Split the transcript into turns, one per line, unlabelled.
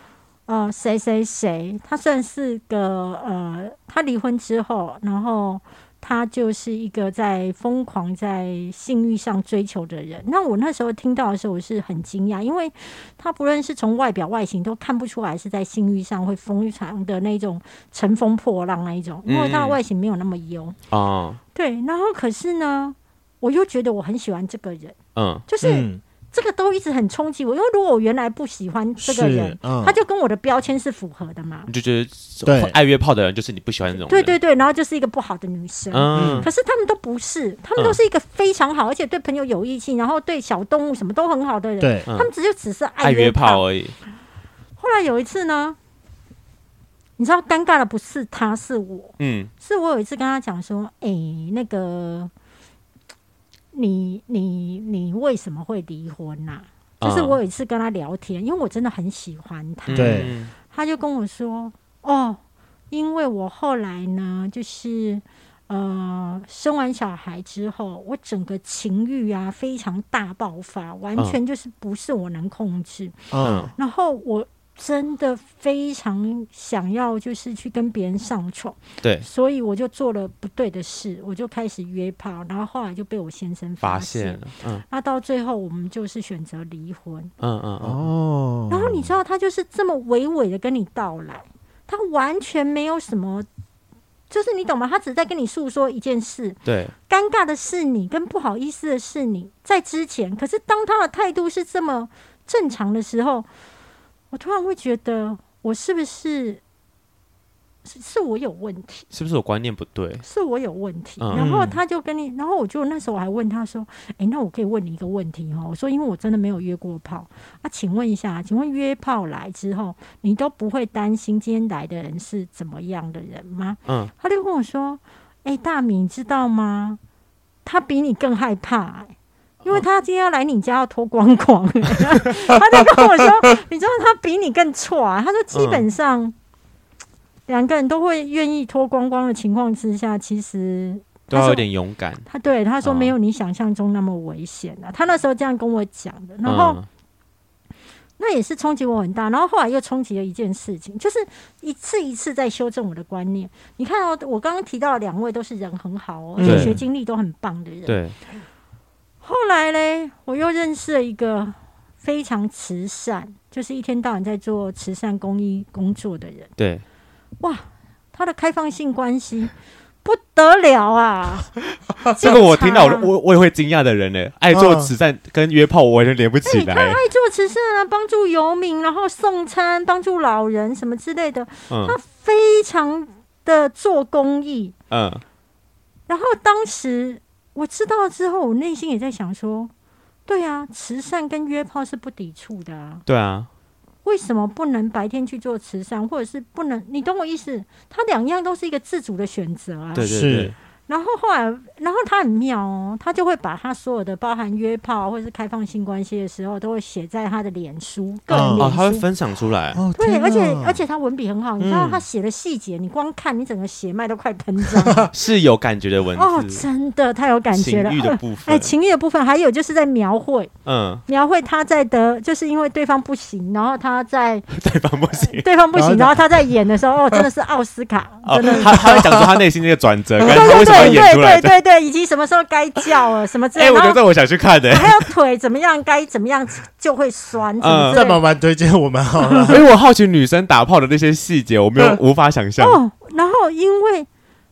呃，谁谁谁，他算是个呃，他离婚之后，然后他就是一个在疯狂在性欲上追求的人。那我那时候听到的时候，我是很惊讶，因为他不论是从外表外形都看不出来是在性欲上会疯狂的那种乘风破浪那一种，因为他的
嗯
外形没有那么优。
哦，
对，然后可是呢，我又觉得我很喜欢这个人，
嗯
就是
嗯
这个都一直很冲击我，因为如果我原来不喜欢这个人
是，，嗯
他，就跟我的标签是符合的
嗯
嘛。
你就觉
对
得爱约炮的人就是你不喜欢那种人，
对对对，然后就是一个不好的女生。
嗯，
可是他们都不是，他们都是一个非常好，而且对朋友有义气，然后对小动物什么都很好的人。
对，
嗯
他们只就只是爱
爱约
炮。
炮而已，
后来有一次呢，你知道尴尬的不是他，是我，
嗯，
是我有一次跟他讲说：“哎、那个，你你你为什么会离婚呐、就是我有一次跟他聊天，因为我真的很喜欢他，
嗯
对
嗯
他就跟我说：“哦，因为我后来呢，就是呃，生完小孩之后，我整个情欲啊非常大爆发，完全就是不是我能控制。
嗯，
然后我真的非常想要，就是去跟别人上床，
对，
所以我就做了不对的事，我就开始约炮，然后后来就被我先生
发
现
现。了，嗯
那到最后，我们就是选择离婚。
嗯嗯嗯，
哦，
然后你知道他就是这么娓娓的跟你道来，他完全没有什么，就是你懂吗？他只是在跟你诉说一件事，
对，
尴尬的是你，跟不好意思的是你，在之前，可是当他的态度是这么正常的时候，我突然会觉得我是不是是是我有问题？
是不是我观念不对？
是我有问题，
嗯
然后他就跟你，然后我就那时候我还问他说：“诶，那我可以问你一个问题哦？我说因为我真的没有约过炮啊，请问一下，请问约炮来之后，你都不会担心今天来的人是怎么样的人吗？”
嗯，
他就跟我说：“诶，哎大米，你知道吗？他比你更害怕、诶因为他今天要来你家要脱光光、诶他就跟我说：“你知道他比你更错啊？”他说：“基本上。两个人都会愿意脱光光的情况之下，其实
都
他
要
说
有点勇敢。
他对他说
哦
没有你想象中那么危险啊。他那时候这样跟我讲的，然
哦
后、
嗯
那也是冲击我很大。然后后来又冲击了一件事情，就是一次一次在修正我的观念。你看哦，我刚刚提到的两位都是人很好哦，而
嗯
且学经历都很棒的人。
对，
后来嘞，我又认识了一个非常慈善，就是一天到晚在做慈善公益工作的人。
对，
哇，他的开放性关系不得了啊！
这个我
警察
听到我我我也会惊讶的人呢，爱做
嗯
慈善跟约炮我就连不起 来。
哎爱做慈善啊，帮助游民，然后送餐，帮助老人什么之类的，
嗯
他非常的做公益。
嗯，
然后当时我知道之后，我内心也在想说，对啊，慈善跟约炮是不抵触的啊，
对啊，
为什么不能白天去做慈善，或者是不能？你懂我意思？它两样都是一个自主的选择啊。
对对
是
对，
然后后来，然后他很妙哦，他就会把他所有的包含约炮或者是开放性关系的时候，都会写在他的脸书个人
嗯
脸
哦，
书。
他会分啊嗯享出来，
哦，
对，
天
而且
哪
而且他文笔很好，你知道他写的细节，你光看你整个血脉都快喷张 了
是有感觉的文
哦，
字，
真的太有感觉
情
了。
欲的
呃
部
哎，
分，
情欲的部分，还有就是在描绘，
嗯，
描绘他在得，就是因为对方不行，然后他在
对方不行。
对方 不
然后
行，
呢
然后他在演的时候，哦，真的是奥斯卡，
哦
真的，是。
他他会讲出他内心那个转 折，跟
对
他为什
对
么要
对
演出来
对对
的。
对对，以及什么时候该叫了，什么之
哎，
类，
我
然
觉得
后
这哎我想去看的。
还有腿怎么样，该怎么样就会酸，什么
嗯
之
再
类的
慢。慢推荐我们好了。
因哎为我好奇女生打炮的那些细节，我没有
嗯
无法想象。
哦，然后因为